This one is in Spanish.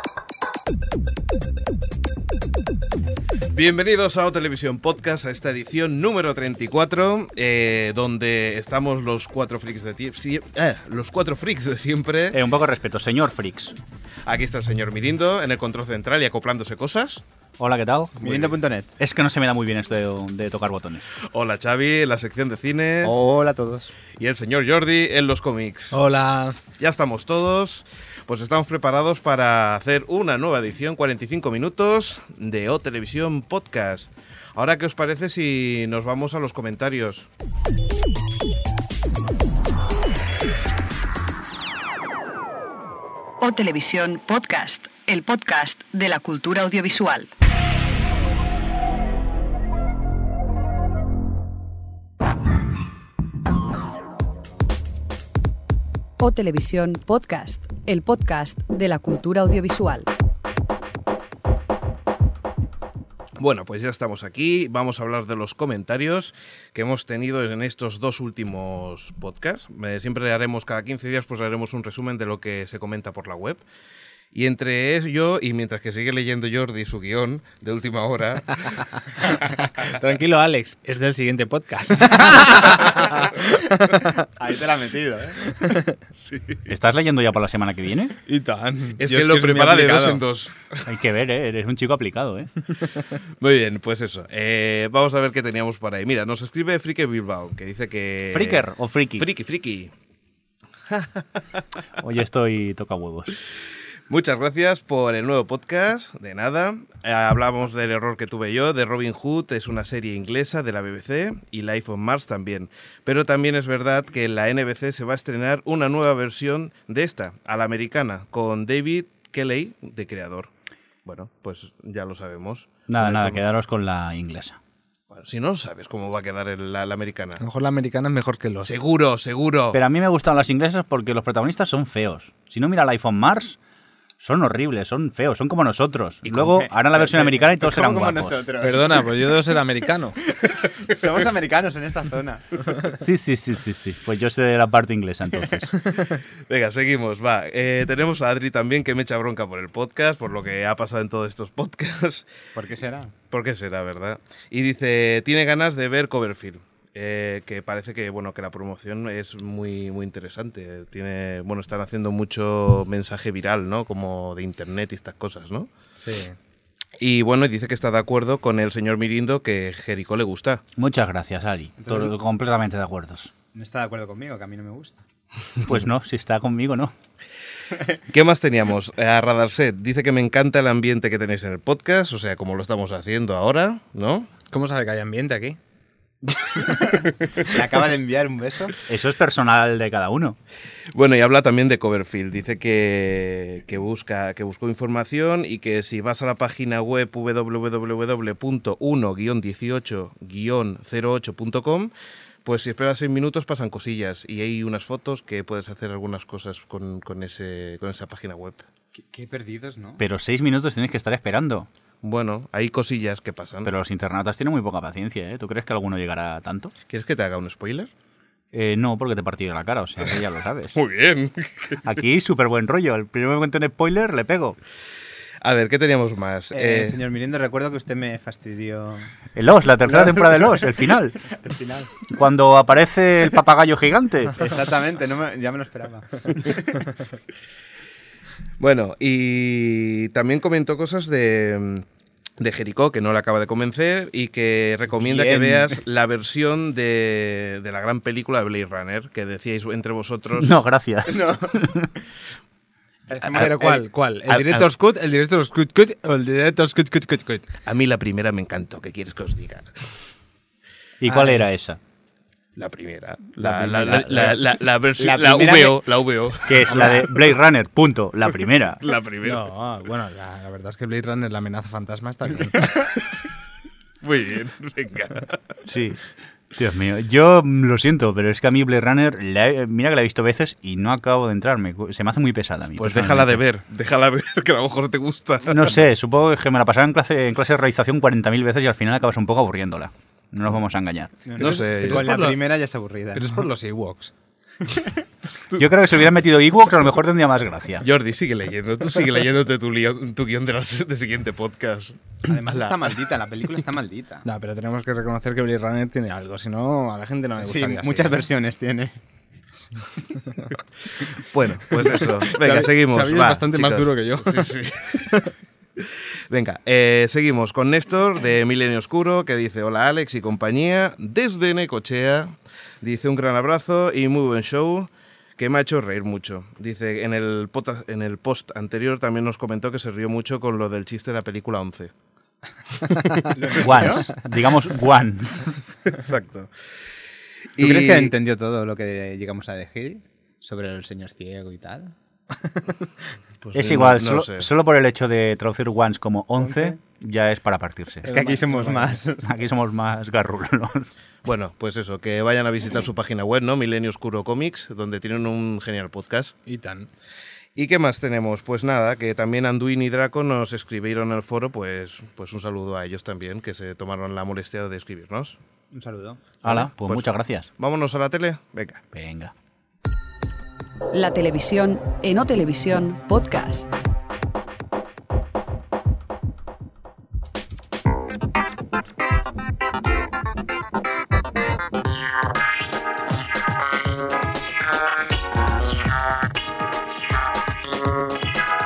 Bienvenidos a O Televisión Podcast, a esta edición número 34, eh, donde estamos los cuatro freaks de ti- sí, eh, los cuatro freaks de siempre. Eh, un poco de respeto, señor Frix. Aquí está el señor Mirindo en el control central y acoplándose cosas. Hola, ¿qué tal? Mirinda.net. Es que no se me da muy bien esto de, de tocar botones. Hola Xavi en la sección de cine Oh. Hola a todos. y el señor Jordi en los cómics. Hola. Ya estamos todos, pues estamos preparados para hacer una nueva edición, 45 minutos de O Televisión Podcast. Ahora, ¿qué os parece si nos vamos a los comentarios? O Televisión Podcast, el podcast de la cultura audiovisual. O Televisión Podcast, el podcast de la cultura audiovisual. Bueno, pues ya estamos aquí. Vamos a hablar de los comentarios que hemos tenido en estos dos últimos podcasts. Eh, siempre haremos cada 15 días, pues haremos un resumen de lo que se comenta por la web. Y entre eso yo, y mientras que sigue leyendo Jordi su guión de última hora, Tranquilo, Alex. Es del siguiente podcast. Ahí te la has metido, ¿eh? ¿Estás leyendo ya para la semana que viene? Y tan. es Yo que lo muy prepara de dos aplicado. en dos. Hay que ver, ¿eh? Eres un chico aplicado, ¿eh? Muy bien, pues eso. Eh, vamos a ver qué teníamos para ahí. Mira, nos escribe Frike Bilbao, que dice Eh, que... ¿Freaker o friki? Friki, friki. Hoy estoy toca huevos. Muchas gracias por el nuevo podcast. De nada. Eh, Hablábamos del error que tuve yo, de Robin Hood, es una serie inglesa de la BBC y Life on Mars también. Pero también es verdad que en la NBC se va a estrenar una nueva versión de esta, a la americana, con David Kelly de creador. Bueno, pues ya lo sabemos. Nada, Life nada, on- quedaros con la inglesa. Bueno, si no sabes cómo va a quedar el- la, la americana. A lo mejor la americana es mejor que los. Seguro, seguro. Pero a mí me gustan las inglesas porque los protagonistas son feos. Si no mira el iPhone Mars, son horribles, son feos, son como nosotros. Y luego harán la versión americana y todos Como- serán como guapos. nosotros. Perdona, pues yo debo ser americano. Somos americanos en esta zona. Sí, sí, sí, sí, sí. Pues yo sé de la parte inglesa entonces. Venga, seguimos, va. Eh, tenemos a Adri también que me echa bronca por el podcast, por lo que ha pasado en todos estos podcasts. ¿Por qué será? ¿Por qué será, verdad? Y dice, tiene ganas de ver Coverfield. eh, que parece que bueno que la promoción es muy muy interesante tiene bueno están haciendo mucho mensaje viral no como de internet y estas cosas no Sí. y bueno dice que está de acuerdo con el señor Mirindo que Jericó le gusta Muchas gracias, Ari. Entonces- Todo- completamente de acuerdo. No está de acuerdo conmigo, que a mí no me gusta. Pues no, si está conmigo, no. qué más teníamos Eh, a Radarset dice que me encanta el ambiente que tenéis en el podcast o sea como lo estamos haciendo ahora no ¿Cómo sabe que hay ambiente aquí? Le acaba de enviar un beso. Eso es personal de cada uno. Bueno, y habla también de Coverfield. Dice que, que busca, que buscó información y que si vas a la página web www.1-18-08.com, pues si esperas 6 minutos pasan cosillas. Y hay unas fotos que puedes hacer algunas cosas con, con ese, con esa página web. Qué, qué perdidos, ¿no? Pero seis minutos tienes que estar esperando. Bueno, hay cosillas que pasan. Pero los internautas tienen muy poca paciencia, ¿eh? ¿Tú crees que alguno llegará a tanto? ¿Quieres que te haga un spoiler? Eh, no, porque te partiré la cara, o sea, que ya lo sabes. Muy bien. Aquí, súper buen rollo. El primer momento en spoiler, le pego. A ver, ¿qué teníamos más? Eh, Eh, Señor Mirindo, recuerdo que usted me fastidió El Os, la tercera temporada del Os, el final. al final. Cuando aparece el papagayo gigante. Exactamente, no me- ya me lo esperaba. Bueno, y también comentó cosas de, de Jericó, que no le acaba de convencer, y que recomienda Bien. que veas la versión de, de la gran película de Blade Runner, que decíais entre vosotros. No, gracias. ¿Pero cuál? ¿Cuál? a- ¿El director Scoot? ¿El director Scoot Cut? ¿O el director Scoot Cut Cut Cut? A mí la primera me encantó, ¿qué quieres que os diga? ¿Y cuál era esa? La primera. La, La la, primera, la- la- la- la versión. La, la primera VO. La VO. Que es la de Blade Runner, punto. La primera. La primera. No, bueno, la, la verdad es que Blade Runner, la amenaza fantasma, está bien. Muy bien, venga. Sí. Dios mío, yo mm, lo siento, pero es que a mí Blade Runner, la he- mira que la he visto veces y no acabo de entrarme. Se me hace muy pesada a mí. Pues déjala personalmente. de ver, déjala ver, que a lo mejor te gusta. No sé, supongo que me la pasaron en clase, en clase de realización 40.000 veces y al final acabas un poco aburriéndola. No nos vamos a engañar. No sé, Con es la por la- primera ya es aburrida. Pero es por los Ewoks. Yo creo que si hubieran metido Ewoks a lo mejor tendría más gracia. Jordi, sigue leyendo. Tú sigue leyéndote tu, lio- tu guión de la- del siguiente podcast. Además La- está maldita, la película está maldita. No, pero tenemos que reconocer que Blade Runner tiene algo, si no a la gente no le Sí, gustaría. así, muchas ¿eh? versiones tiene. Bueno, pues eso. Venga, Xavi- seguimos. Xavi es va, bastante más chicos. duro que yo. Sí, sí. Venga, eh, seguimos con Néstor de Milenio Oscuro que dice: Hola Alex y compañía, desde Necochea. Dice un gran abrazo y muy buen show que me ha hecho reír mucho. Dice, en el, pota- en el post anterior también nos comentó que se rió mucho con lo del chiste de la película 11. Once, digamos once. Exacto. ¿Tú crees que entendió todo lo que llegamos a decir sobre el señor ciego y tal? Pues Es sí, igual, no- no solo, sé. solo por el hecho de traducir once como once ya es para partirse. Es que aquí somos más. Aquí somos más garrulos. Bueno, pues eso, que vayan a visitar su página web, ¿no? Milenio Oscuro Comics, donde tienen un genial podcast. Y tan. ¿Y qué más tenemos? Pues nada, que también Anduin y Draco nos escribieron en el foro, pues, pues un saludo a ellos también, que se tomaron la molestia de escribirnos. Un saludo. Hala, pues Pues- muchas gracias. Vámonos a la tele, venga. Venga. La televisión en O Televisión Podcast.